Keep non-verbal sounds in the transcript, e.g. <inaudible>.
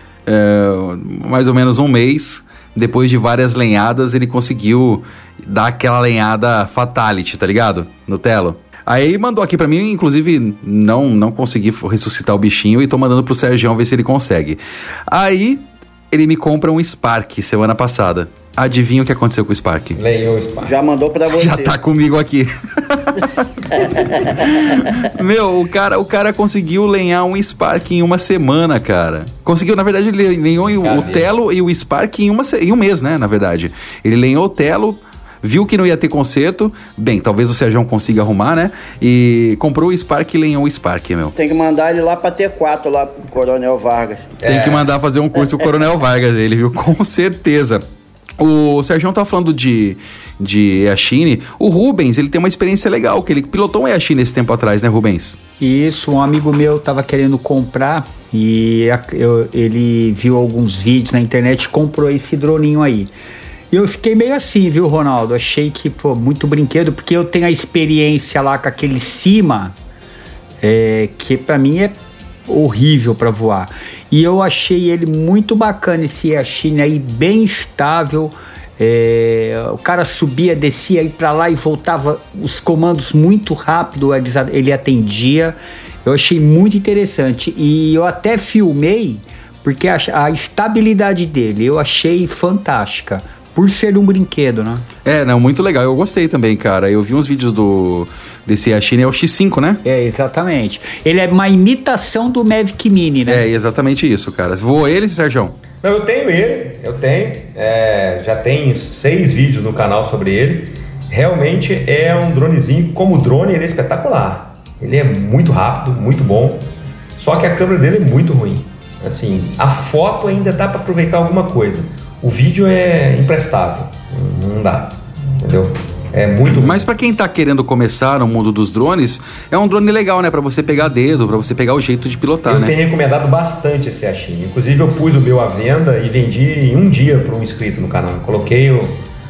é, mais ou menos um mês. Depois de várias lenhadas, ele conseguiu dar aquela lenhada fatality, tá ligado? No telo. Aí mandou aqui pra mim, inclusive não não consegui ressuscitar o bichinho e tô mandando pro Sérgio ver se ele consegue. Aí ele me compra um Spark semana passada. Adivinha o que aconteceu com o Spark? Lenhou o Spark. Já mandou pra você. Já tá comigo aqui. <laughs> Meu, o cara, o cara conseguiu lenhar um Spark em uma semana, cara. Conseguiu, na verdade, ele lenhou o? Telo e o Spark em, uma, em um mês, né? Na verdade. Ele lenhou o Telo, viu que não ia ter conserto, bem, talvez o Sérgio consiga arrumar, né? E comprou o Spark e lenhou o Spark, meu. Tem que mandar ele lá pra T4, lá pro Coronel Vargas. Tem que mandar fazer um curso com o Coronel Vargas, ele viu, com certeza. O Sérgio tá falando de, de Yashine. O Rubens, ele tem uma experiência legal, que ele pilotou um Yashine esse tempo atrás, né, Rubens? Isso, um amigo meu tava querendo comprar e eu- ele viu alguns vídeos na internet e comprou esse droninho aí. E eu fiquei meio assim, viu, Ronaldo? Achei que, pô, muito brinquedo, porque eu tenho a experiência lá com aquele cima, é, que pra mim é horrível pra voar. E eu achei ele muito bacana, esse Yashine aí, bem estável. É, o cara subia, descia aí pra lá e voltava os comandos muito rápido, ele atendia. Eu achei muito interessante e eu até filmei porque a, a estabilidade dele eu achei fantástica por ser um brinquedo, né? É, não, muito legal. Eu gostei também, cara. Eu vi uns vídeos do desse Yashine, é o X5, né? É, exatamente. Ele é uma imitação do Mavic Mini, né? É, exatamente isso, cara. Voou ele, Sérgio? Não, eu tenho ele, eu tenho. É, já tenho seis vídeos no canal sobre ele. Realmente é um dronezinho, como drone, ele é espetacular. Ele é muito rápido, muito bom. Só que a câmera dele é muito ruim. Assim, a foto ainda dá para aproveitar alguma coisa. O vídeo é imprestável. Não dá. Entendeu? É muito Mas pra quem tá querendo começar no mundo dos drones, é um drone legal, né? Pra você pegar dedo, pra você pegar o jeito de pilotar, eu né? tenho recomendado bastante esse Yashin. Inclusive eu pus o meu à venda e vendi em um dia para um inscrito no canal. Coloquei o